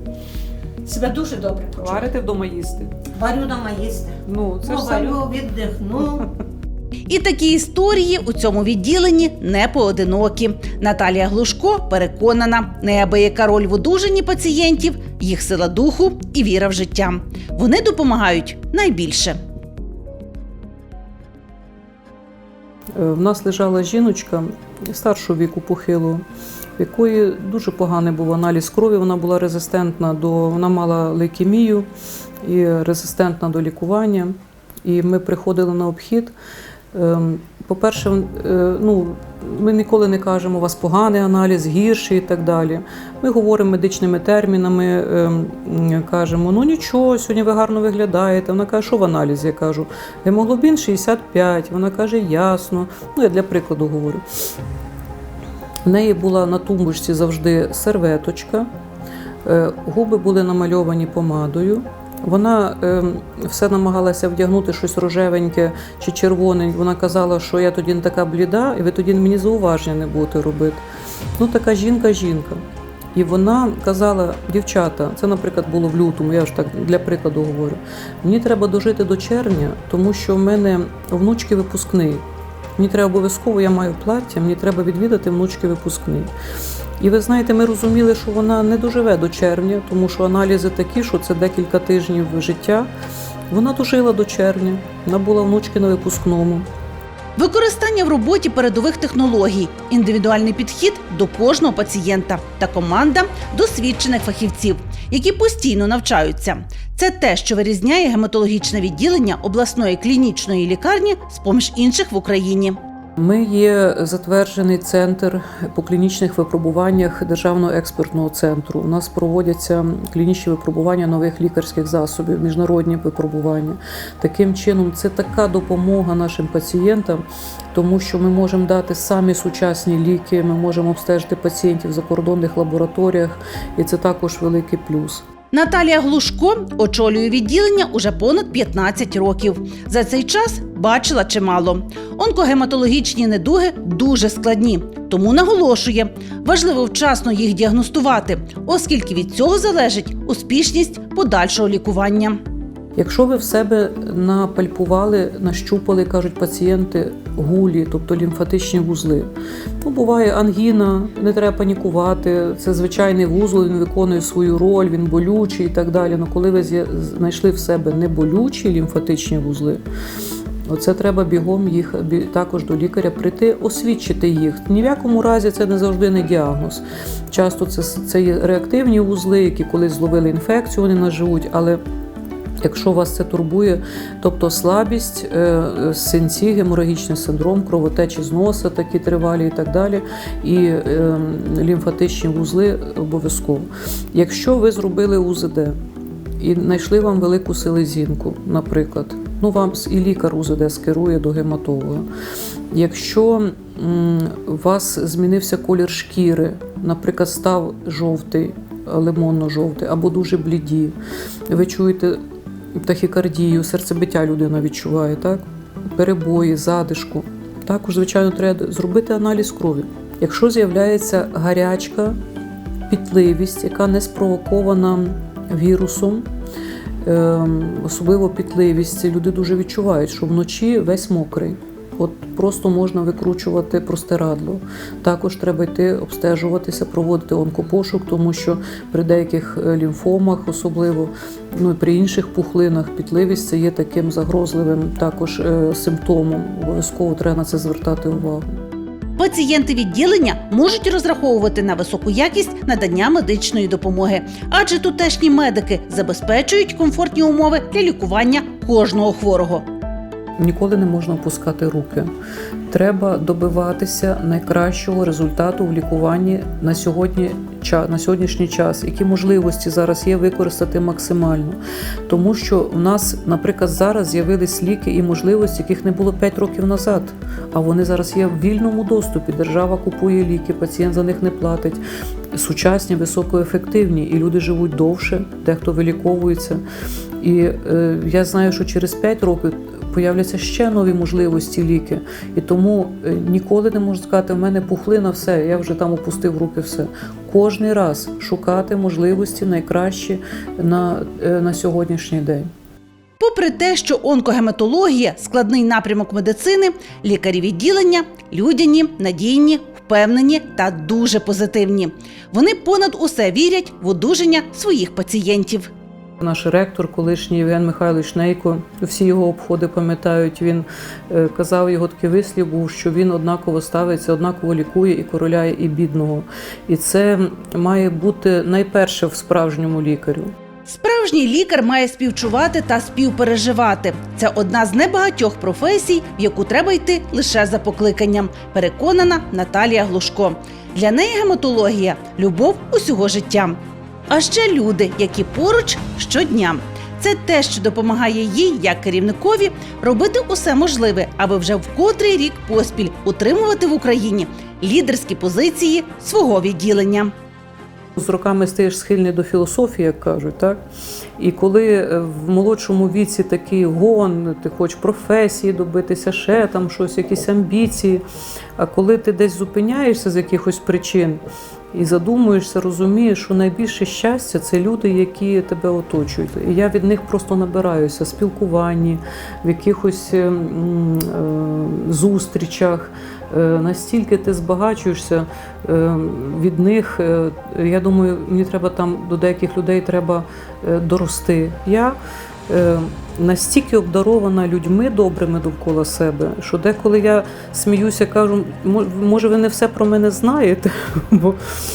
Себе дуже добре почуваю. Варите вдома їсти. Варю дома їсти. Ну, це ж саме. Поварю, віддихну. І такі історії у цьому відділенні не поодинокі. Наталія Глушко переконана, неабияка роль в одужанні пацієнтів, їх сила духу і віра в життя. Вони допомагають найбільше. Е, В нас лежала жіночка старшого віку похилого, в якої дуже поганий був аналіз крові. Вона була резистентна до вона мала лейкемію і резистентна до лікування. І ми приходили на обхід. Ем, По-перше, е, ну, ми ніколи не кажемо, у вас поганий аналіз, гірший і так далі. Ми говоримо медичними термінами, е, кажемо, ну нічого, сьогодні ви гарно виглядаєте. Вона каже, що в аналізі? Я кажу, гемоглобін 65. Вона каже, ясно. Ну, я для прикладу говорю. В неї була на тумбочці завжди серветочка, е, губи були намальовані помадою. Вона е, все намагалася вдягнути щось рожевеньке чи червоне. Вона казала, що я тоді не така бліда, і ви тоді мені зауваження не будете робити. Ну, така жінка-жінка. І вона казала, дівчата, це, наприклад, було в лютому, я ж так для прикладу говорю. Мені треба дожити до червня, тому що в мене внучки випускний. Мені треба обов'язково, я маю плаття, мені треба відвідати внучки випускний. І ви знаєте, ми розуміли, що вона не доживе до червня, тому що аналізи такі, що це декілька тижнів життя. Вона дожила до червня, вона була внучки на випускному. Використання в роботі передових технологій, індивідуальний підхід до кожного пацієнта та команда досвідчених фахівців, які постійно навчаються. Це те, що вирізняє гематологічне відділення обласної клінічної лікарні з поміж інших в Україні. Ми є затверджений центр по клінічних випробуваннях Державного експертного центру. У нас проводяться клінічні випробування нових лікарських засобів, міжнародні випробування. Таким чином, це така допомога нашим пацієнтам, тому що ми можемо дати самі сучасні ліки, ми можемо обстежити пацієнтів в закордонних лабораторіях, і це також великий плюс. Наталія Глушко очолює відділення уже понад 15 років. За цей час бачила чимало. Онкогематологічні недуги дуже складні, тому наголошує, важливо вчасно їх діагностувати, оскільки від цього залежить успішність подальшого лікування. Якщо ви в себе напальпували, нащупали, кажуть пацієнти, гулі, тобто лімфатичні вузли. Ну, буває ангіна, не треба панікувати. Це звичайний вузол, він виконує свою роль, він болючий і так далі. Але коли ви знайшли в себе неболючі лімфатичні вузли, Оце треба бігом їх також до лікаря прийти, освідчити їх. Ні в якому разі це не завжди не діагноз. Часто це, це є реактивні вузли, які колись зловили інфекцію, вони нас живуть, але Якщо вас це турбує, тобто слабість, е, е, синці, геморагічний синдром, кровотечі з носа, такі тривалі і так далі, і е, лімфатичні вузли обов'язково. Якщо ви зробили УЗД і знайшли вам велику селезінку, наприклад, ну вам і лікар УЗД скерує до гематолога. Якщо у вас змінився колір шкіри, наприклад, став жовтий, лимонно-жовтий або дуже бліді, ви чуєте тахікардію, серцебиття людина відчуває, так? перебої, задишку. Також, звичайно, треба зробити аналіз крові. Якщо з'являється гарячка, пітливість, яка не спровокована вірусом, ем, особливо пітливість, люди дуже відчувають, що вночі весь мокрий. От просто можна викручувати простирадло. Також треба йти обстежуватися, проводити онкопошук, тому що при деяких е, лімфомах, особливо ну і при інших пухлинах, пітливість це є таким загрозливим також е, симптомом. Обов'язково треба на це звертати увагу. Пацієнти відділення можуть розраховувати на високу якість надання медичної допомоги, адже тутешні медики забезпечують комфортні умови для лікування кожного хворого. Ніколи не можна опускати руки. Треба добиватися найкращого результату в лікуванні на сьогодні на сьогоднішній час. Які можливості зараз є використати максимально, тому що в нас, наприклад, зараз з'явились ліки і можливості, яких не було 5 років назад. А вони зараз є в вільному доступі. Держава купує ліки, пацієнт за них не платить. Сучасні, високоефективні, і люди живуть довше, дехто виліковується. І е, я знаю, що через 5 років появляться ще нові можливості ліки. І тому е, ніколи не можу сказати, в мене пухлина, все, я вже там опустив руки, все. Кожний раз шукати можливості найкращі на, е, на сьогоднішній день. Попри те, що онкогематологія складний напрямок медицини, лікарі відділення людяні, надійні, впевнені та дуже позитивні. Вони понад усе вірять в одужання своїх пацієнтів. Наш ректор, колишній Євген Михайлович Нейко, всі його обходи пам'ятають. Він е, казав, його такий вислів був, що він однаково ставиться, однаково лікує і короля, і бідного. І це має бути найперше в справжньому лікарю. Справжній лікар має співчувати та співпереживати. Це одна з небагатьох професій, в яку треба йти лише за покликанням. Переконана Наталія Глушко. Для неї гематологія любов усього життя. А ще люди, які поруч щодня. Це те, що допомагає їй, як керівникові, робити усе можливе, аби вже в котрий рік поспіль утримувати в Україні лідерські позиції свого відділення. З роками стаєш схильний до філософії, як кажуть, так? І коли е, в молодшому віці такий гон, ти хочеш професії добитися, ще там щось, якісь амбіції. А коли ти десь зупиняєшся з якихось причин і задумуєшся, розумієш, що найбільше щастя це люди, які тебе оточують. І я від них просто набираюся в спілкуванні, в якихось е, м, е, зустрічах. Е, Настільки ти збагачуєшся е, від них. е, Я думаю, мені треба там до деяких людей треба дорости. Я настільки обдарована людьми добрими довкола себе, що деколи я сміюся, кажу, «Мо- може, ви не все про мене знаєте, бо